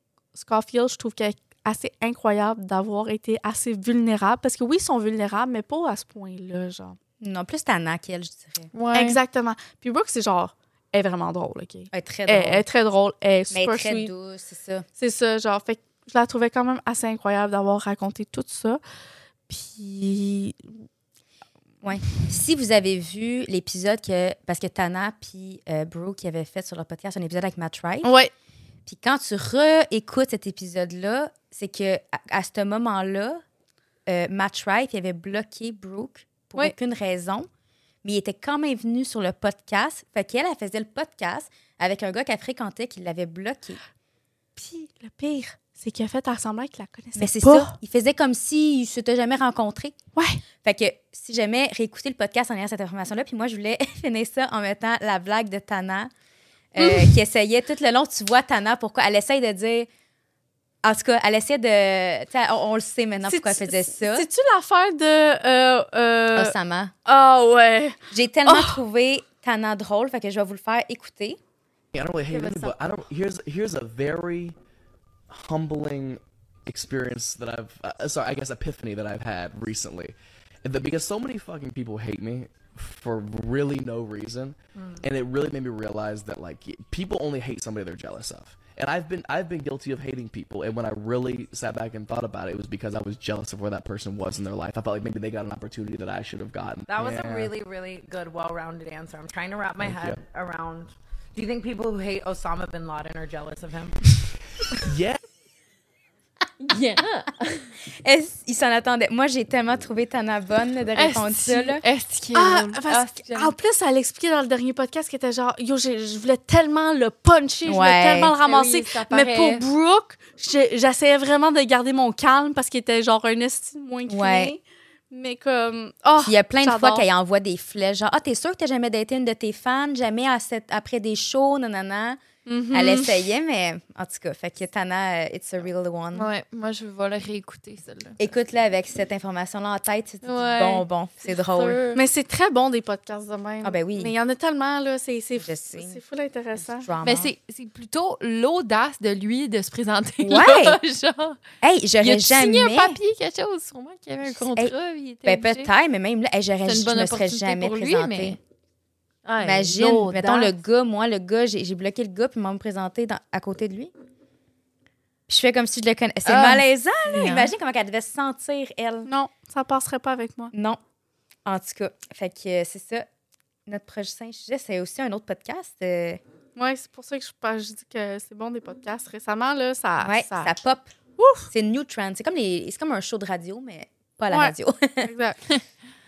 Scofield, je trouve qu'elle est assez incroyable d'avoir été assez vulnérable. Parce que oui, ils sont vulnérables, mais pas à ce point-là, genre. Non, plus Tana qu'elle, je dirais. Ouais. Exactement. Puis Brooke, c'est genre, elle est vraiment drôle, OK? Elle est très Elle, drôle. elle est très drôle, elle est mais elle super est très sweet. douce, c'est ça. C'est ça, genre, fait que je la trouvais quand même assez incroyable d'avoir raconté tout ça. Puis, Si vous avez vu l'épisode que. Parce que Tana puis euh, Brooke, ils avaient fait sur leur podcast un épisode avec Matt Rife. ouais, Puis quand tu réécoutes cet épisode-là, c'est que à, à ce moment-là, euh, Matt Rife il avait bloqué Brooke pour Oui. aucune raison, mais il était quand même venu sur le podcast. Fait qu'elle, elle faisait le podcast avec un gars qu'elle fréquentait qui l'avait bloqué. puis le pire, c'est qu'elle a fait semblant qu'il la connaissait Mais c'est pas. ça. Il faisait comme s'il ne s'était jamais rencontré. Ouais. Fait que si jamais réécouter le podcast en ayant cette information-là, puis moi, je voulais finir ça en mettant la blague de Tana Mm. euh, qui essayait tout le long. Tu vois, Tana, pourquoi elle essaye de dire. En tout cas, elle essaie de. tu sais, On, on le sait maintenant pourquoi elle C'est-tu- faisait ça. C'est-tu l'affaire de... euh, euh, Osama. Ah ouais. J'ai tellement Oh! trouvé Tana drôle, fait que je vais vous le faire écouter. I don't really hate but it, but I don't. Here's here's a very humbling experience that I've. Uh, sorry, I guess epiphany that I've had recently, And that- because so many fucking people hate me for really no reason, Hmm. and it really made me realize that like y- people only hate somebody they're jealous of. And I've been I've been guilty of hating people, and when I really sat back and thought about it, it was because I was jealous of where that person was in their life. I felt like maybe they got an opportunity that I should have gotten. That was Yeah. a really, really good, well-rounded answer. I'm trying to wrap my head around. Do you think people who hate Osama bin Laden are jealous of him? yeah. Est-ce- Il s'en attendait. Moi, j'ai tellement trouvé Tana bonne là, de répondre ça. là. Est-ce qu'il est Ah, drôle? parce Ah, que- j'aime. en plus, elle expliquait dans le dernier podcast qu'elle était genre, yo, j'ai- je voulais tellement le puncher, je voulais Ouais. Ah tellement le ramasser. oui, ça mais pour paraît. Brooke, j'ai- j'essayais vraiment de garder mon calme parce qu'il était genre un estime moins crié. Ouais. Mais comme, oh, Puis il y a plein de fois j'adore. qu'elle envoie des flèches, genre Ah, t'es sûr que t'as jamais daté une de tes fans, jamais à cette- après des shows, nanana. Mm-hmm. Mhm. Elle essayait, mais en tout cas, fait que Tana, euh, it's a real one. Ouais, moi, je vais le réécouter, celle-là. Écoute-la avec cette information-là en tête, c'est Ouais. bon, bon, c'est drôle. Sûr. Mais c'est très bon des podcasts de même. Ah, ben oui. Mais il y en a tellement, là, c'est c'est Je sais. c'est full intéressant. Drama. Mais Ben, c'est c'est plutôt l'audace de lui de se présenter. Ouais. là, genre, Hey, il a j'aurais signé jamais. un papier, quelque chose, sûrement qu'il y avait un contrat. il était Ben, obligé. peut-être, mais même là, hey, j'aurais, C'est une je bonne me serais opportunité jamais pour lui, présentée. mais- Ouais, Imagine, l'audace. mettons le gars, moi, le gars, j'ai j'ai bloqué le gars, puis ils m'ont présenté dans- à côté de lui. Puis je fais comme si je le connaissais. C'est Ah. malaisant, là. Mais, hein. Imagine comment elle devait se sentir, elle. Non, ça passerait pas avec moi. Non. En tout cas, fait que euh, c'est ça. notre prochain sujet, c'est aussi un autre podcast. euh, Oui, c'est pour ça que je, pas- je dis que c'est bon des podcasts. Récemment, là, ça. Ah, ouais, ça- ça, pop. C'est New Trend. C'est comme, les, c'est comme un show de radio, mais pas à la Ouais. radio. Exact.